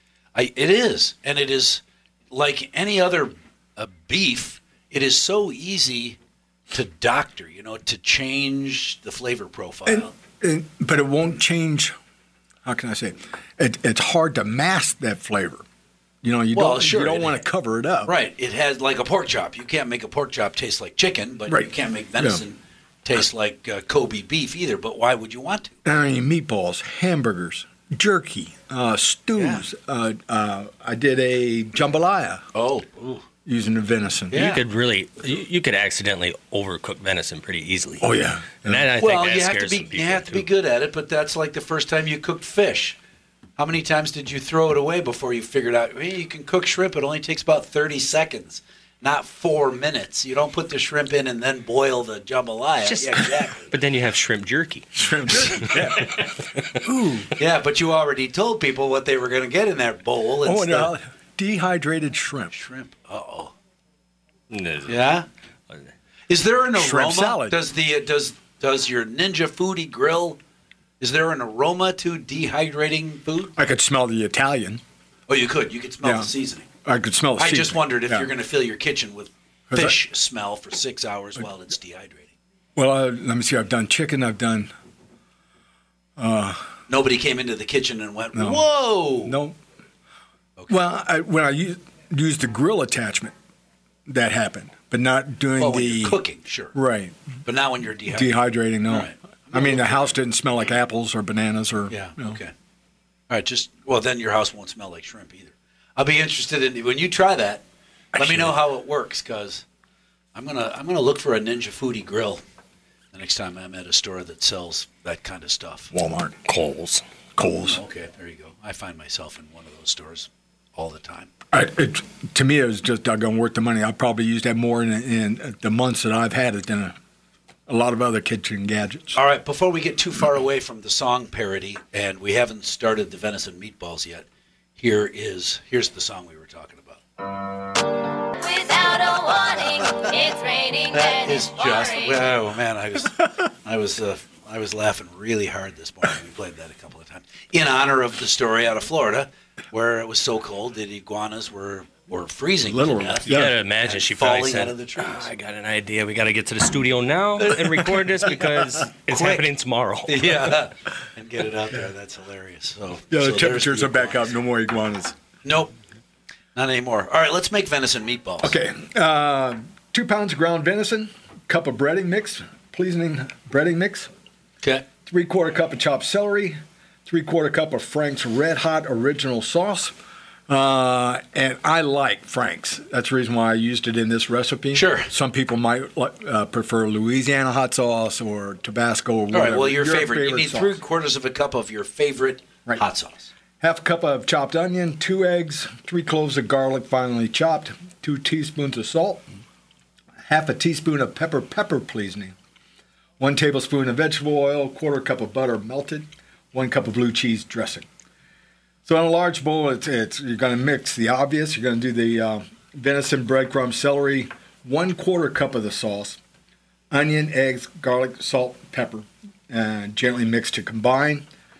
I it is, and it is like any other uh, beef. It is so easy to doctor, you know, to change the flavor profile. And, and, but it won't change. How can I say? It? It, it's hard to mask that flavor. You know, you Well, don't sure, you it don't want is. to cover it up. right, it has like a pork chop. You can't make a pork chop taste like chicken, but you Right. can't make venison taste like uh, Kobe beef either. But why would you want to? I mean, meatballs, hamburgers, jerky, uh, stews. Uh, uh, I did a jambalaya Oh, ooh. using the venison. Yeah. You could really, you, you could accidentally overcook venison pretty easily. Oh yeah. And that, I well, think that you have to scares be some people you have to be too. good at it, but that's like the first time you cooked fish. How many times did you throw it away before you figured out hey, you can cook shrimp? It only takes about thirty seconds, not four minutes. You don't put the shrimp in and then boil the jambalaya. Just- yeah, exactly. But then you have shrimp jerky. Shrimp. yeah. yeah, but you already told people what they were going to get in that bowl. And Oh no, stuff. dehydrated shrimp. shrimp. Uh oh. No. Yeah. Is there an Shrimp aroma? salad. Does the uh, does does your Ninja Foodie Grill? Is there an aroma to dehydrating food? I could smell the Italian. Oh, you could. You could smell Yeah. the seasoning. I could smell. The I just seasoning. wondered if Yeah. you're going to fill your kitchen with that- fish smell for six hours while it's dehydrating. Well, uh, let me see. I've done chicken. I've done Nobody came into the kitchen and went, No. "Whoa!" no. Well, I, when I used, used the grill attachment, that happened, but not doing Well, Oh, when the you're cooking, sure, right but not when you're dehydrating. dehydrating. No, Right. I mean the house didn't smell like apples or bananas or yeah. you know. Okay. All right. Just well, then your house won't smell like shrimp either. I'll be interested in when you try that. let me know how it works, because I'm gonna I'm gonna look for a Ninja Foodie grill the next time I'm at a store that sells that kind of stuff. Walmart, Coles, Coles. Okay, there you go. I find myself in one of those stores all the time. I, it, to me, it was just doggone worth the money. I probably used that more in, in the months that I've had it than a, a lot of other kitchen gadgets. All right, before we get too far away from the song parody, and we haven't started the venison meatballs yet, here is here's the song we were talking about. Without a warning, it's raining That and is it's just pouring. oh man, I was I was uh, I was laughing really hard this morning. We played that a couple of times in honor of the story out of Florida, where it was so cold that iguanas were were freezing Literally, to death. You Yeah. gotta imagine And she falling probably said, out of the trees. "Ah, I got an idea. We gotta get to the studio now and record this because it's Quick. happening tomorrow. yeah, and get it out there. That's hilarious. So Yeah, so the there's temperatures are back up. iguanas. No more iguanas. Nope, not anymore. All right, let's make venison meatballs. Okay, uh, two pounds of ground venison, cup of breading mix, pleasing breading mix, Okay. three quarter cup of chopped celery, three quarter cup of Frank's Red Hot Original Sauce. Uh, and I like Frank's. That's the reason why I used it in this recipe. Sure. Some people might li- uh, prefer Louisiana hot sauce or Tabasco or All whatever. right. Well, your, favorite. You need sauce. three quarters of a cup of your favorite Right. hot sauce. Half a cup of chopped onion, two eggs, three cloves of garlic finely chopped, two teaspoons of salt, half a teaspoon of pepper, pepper pleasing, one tablespoon of vegetable oil, quarter cup of butter melted, one cup of blue cheese dressing. So in a large bowl, it's, it's you're going to mix the obvious. You're going to do the uh, venison, breadcrumb, celery, one quarter cup of the sauce, onion, eggs, garlic, salt, pepper, and gently mix to combine.